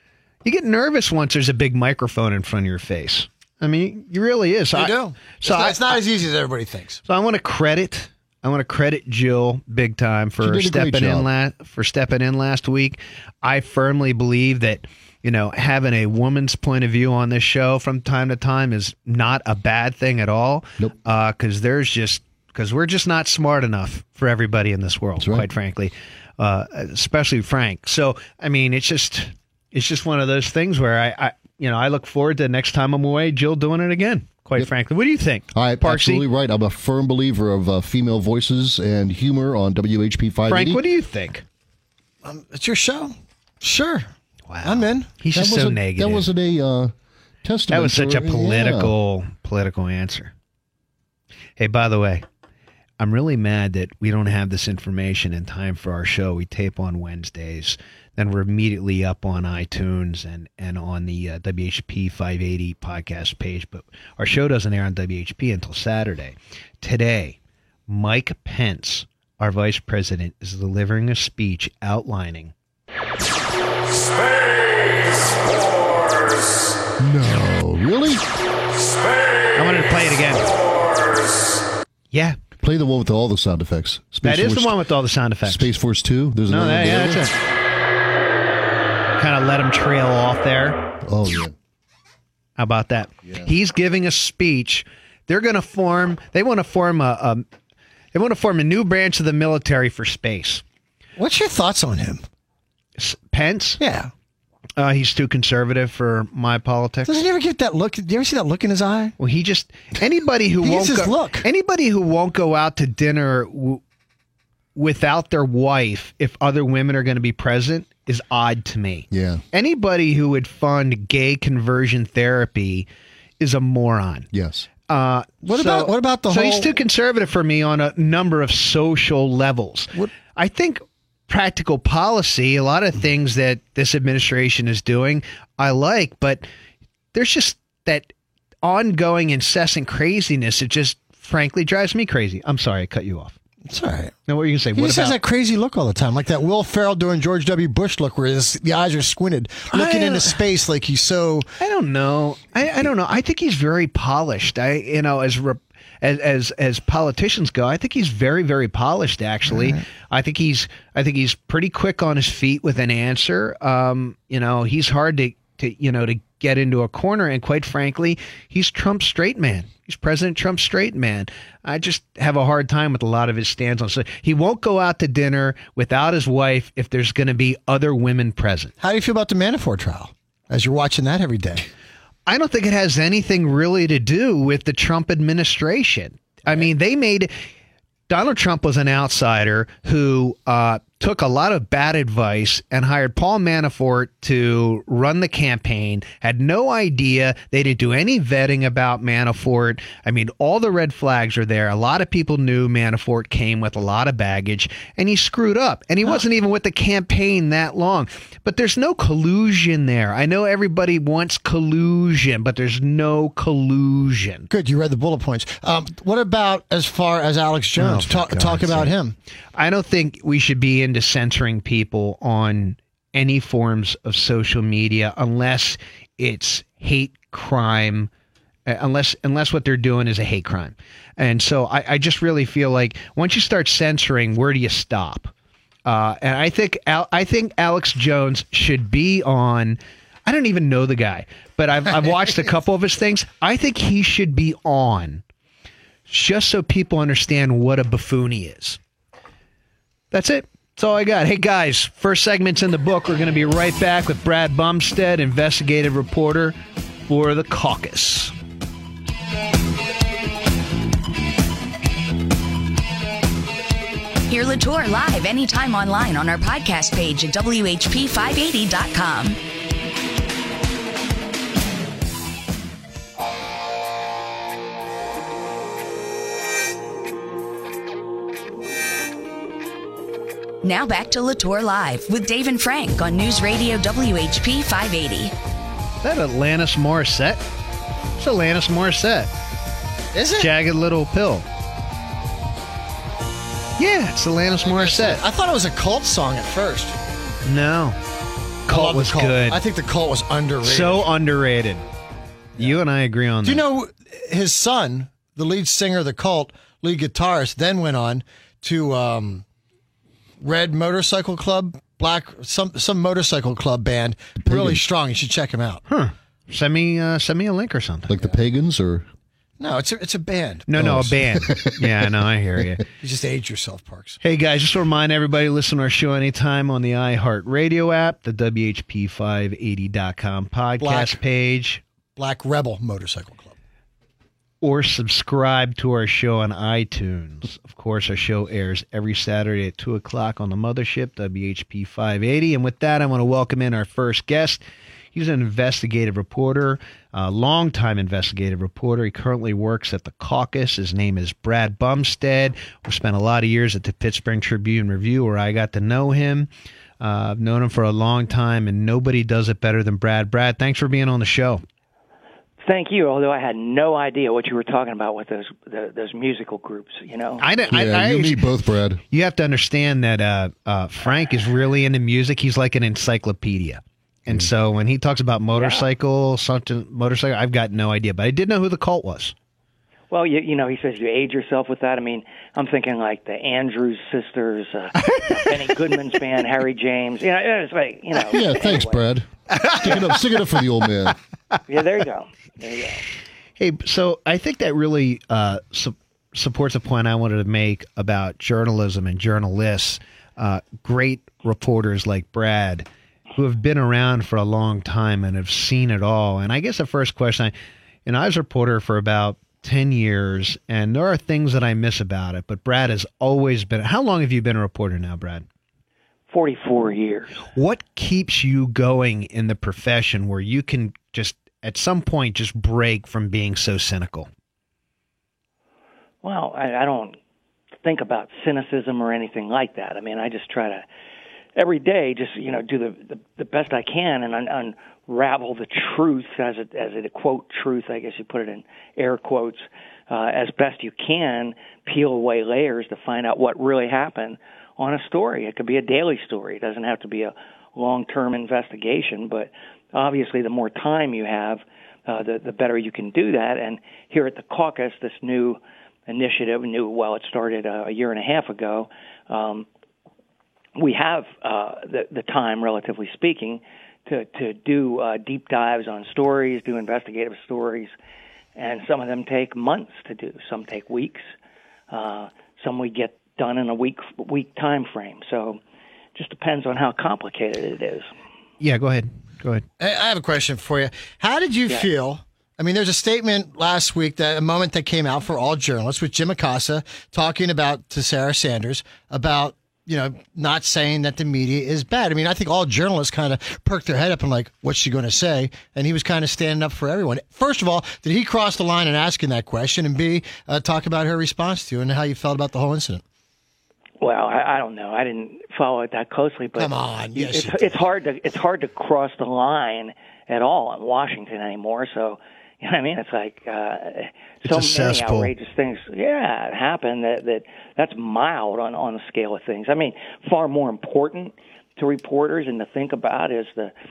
you get nervous once there's a big microphone in front of your face i mean you really is You I, do. so it's, not, I, it's not as easy as everybody thinks. so i want to credit i want to credit jill big time for did a great stepping in last for stepping in last week i firmly believe that you know having a woman's point of view on this show from time to time is not a bad thing at all Nope. Uh, because there's just because we're just not smart enough for everybody in this world, right. quite frankly, uh, especially Frank. So, I mean, it's just it's just one of those things where I, I you know I look forward to next time I'm away, Jill doing it again. Quite frankly, what do you think? I Parksy? absolutely right. I'm a firm believer of uh, female voices and humor on WHP 580. Frank, what do you think? It's your show. Sure. Wow, I'm in. He's just so wasn't- negative. That wasn't a uh, testament. That was such for- a political political answer. Hey, by the way, I'm really mad that we don't have this information in time for our show. We tape on Wednesdays, then we're immediately up on iTunes and and on the uh, WHP 580 podcast page. But our show doesn't air on WHP until Saturday. Today, Mike Pence, our vice president, is delivering a speech outlining Space Force. No, really? Space I wanted to play it again. Force. Yeah, Play the one with all the sound effects. Space that is Force, the one with all the sound effects. Space Force Two. There's No, another that, one yeah, available. that's it. kind of let him trail off there. Oh yeah. How about that? He's giving a speech. They're going to form. They want to form a, a. They want to form a new branch of the military for space. What's your thoughts on him? S- Pence. Yeah. Uh, he's too conservative for my politics. Doesn't he ever get that look? Do you ever see that look in his eye? Well, he just anybody who He won't go, look. anybody who won't go out to dinner w- without their wife if other women are going to be present is odd to me. Yeah. Anybody who would fund gay conversion therapy is a moron. Yes. Uh, What so- about- what about the so he's too conservative for me on a number of social levels. I think practical policy, a lot of things that this administration is doing, I like, but there's just that ongoing incessant craziness. It just frankly drives me crazy. I'm sorry, I cut you off. It's all right. Now, what were you gonna say? He what just about has that crazy look all the time, like that Will Ferrell doing George W. Bush look, where his, the eyes are squinted, looking into space like he's so. I don't know. I, I don't know. I think he's very polished. I you know as rep, as as as politicians go, I think he's very very polished. Actually, I think he's I think he's pretty quick on his feet with an answer. Um, you know, he's hard to to you know to get into a corner, and quite frankly, he's Trump's straight man. He's President Trump's straight man. I just have a hard time with a lot of his stands on. So he won't go out to dinner without his wife if there's going to be other women present. How do you feel about the Manafort trial? As you're watching that every day, I don't think it has anything really to do with the Trump administration. I mean, they made Donald Trump was an outsider who uh, took a lot of bad advice and hired Paul Manafort to run the campaign. Had no idea they didn't do any vetting about Manafort. I mean, all the red flags are there. A lot of people knew Manafort came with a lot of baggage, and he screwed up. And he wasn't even with the campaign that long. But there's no collusion there. I know everybody wants collusion, but there's no collusion. good. You read the bullet points. Um, what about as far as Alex Jones? Oh, talk talk about him. I don't think we should be into censoring people on any forms of social media unless it's hate crime, uh, unless unless what they're doing is a hate crime. And so I, I just really feel like once you start censoring, where do you stop? Uh, and I think Al, I think Alex Jones should be on. I don't even know the guy, but I've I've watched a couple of his things. I think he should be on, just so people understand what a buffoon he is. That's it. That's all I got. Hey guys, first segment's in the book. We're going to be right back with Brad Bumsted, investigative reporter for the caucus. Hear LaTorre live anytime online on our podcast page at WHP580.com. Now back to LaTorre Live with Dave and Frank on News Radio WHP 580. Is that Alanis Morissette? It's Alanis Morissette. Is it? Jagged Little Pill. Yeah, it's Alanis Morissette. I thought it was a cult song at first. No. Cult love the was good. I think the cult was underrated. so underrated. You and I agree on that. Do you know his son, the lead singer of the cult, lead guitarist, then went on to um, Red Motorcycle Club, Black some some motorcycle club band, really strong. You should check him out. Send me uh, send me a link or something. Like the pagans or No, it's a, it's a band. No, no, a band. yeah, no, I hear you. You just age yourself, Parks. Hey guys, just to remind everybody, listen to our show anytime on the iHeartRadio app, the WHP580.com podcast Black. page, Black Rebel Motorcycle Club. Or subscribe to our show on iTunes. Of course, our show airs every Saturday at 2 o'clock on the mothership, WHP 580. And with that, I want to welcome in our first guest. He's an investigative reporter, a longtime investigative reporter. He currently works at the caucus. His name is Brad Bumsted. We spent a lot of years at the Pittsburgh Tribune Review where I got to know him. Uh, I've known him for a long time, and nobody does it better than Brad. Brad, thanks for being on the show. Thank you. Although I had no idea what you were talking about with those the, those musical groups, you know. I, didn't- I, yeah, I you actually- need both, Brad. you have to understand that uh, uh, Frank is really into music. He's like an encyclopedia. And so when he talks about motorcycle, something motorcycle, I've got no idea, but I did know who the cult was. Well, you, you know, he says you age yourself with that. I mean, I'm thinking like the Andrews sisters, uh, Benny Goodman's band, Harry James. You know, it's like you know. Yeah, thanks. Brad. Stick it up, stick it up for the old man. Yeah, there you go. There you go. Hey, so I think that really uh, su- supports a point I wanted to make about journalism and journalists. Uh, great reporters like Brad, who have been around for a long time and have seen it all. And I guess the first question, I, and I was a reporter for about 10 years, and there are things that I miss about it, but Brad has always been. How long have you been a reporter now, Brad? 44 years. What keeps you going in the profession where you can just, at some point, just break from being so cynical? Well, I, I don't think about cynicism or anything like that. I mean, I just try to every day just you know do the the, the best I can and un, unravel the truth as it as it a quote truth. I guess you put it in air quotes uh, as best you can. Peel away layers to find out what really happened on a story. It could be a daily story. It doesn't have to be a long term investigation, but obviously the more time you have, uh, the the better you can do that. And here at the caucus, this new initiative, new well, it started uh, a year and a half ago. Um, we have uh, the, the time, relatively speaking, to to do uh, deep dives on stories, do investigative stories, and some of them take months to do. Some take weeks. Uh, some we get done in a week week time frame. So, just depends on how complicated it is. Yeah, go ahead. Go ahead. I I have a question for you. How did you Yeah. feel? I mean, there's a statement last week that a moment that came out for all journalists with Jim Acosta talking about to Sarah Sanders about you know not saying that the media is bad. I mean, I think all journalists kind of perked their head up and like, what's she going to say? And he was kind of standing up for everyone. First of all, did he cross the line in asking that question? And B, uh, talk about her response to you and how you felt about the whole incident. Well, I, I don't know. I didn't follow it that closely, but Come on, yes, it's it's hard to it's hard to cross the line at all in Washington anymore. So you know what I mean? It's like uh, so a many cesspool. outrageous things. Yeah, it happened that that that's mild on on the scale of things. I mean, far more important to reporters and to think about is the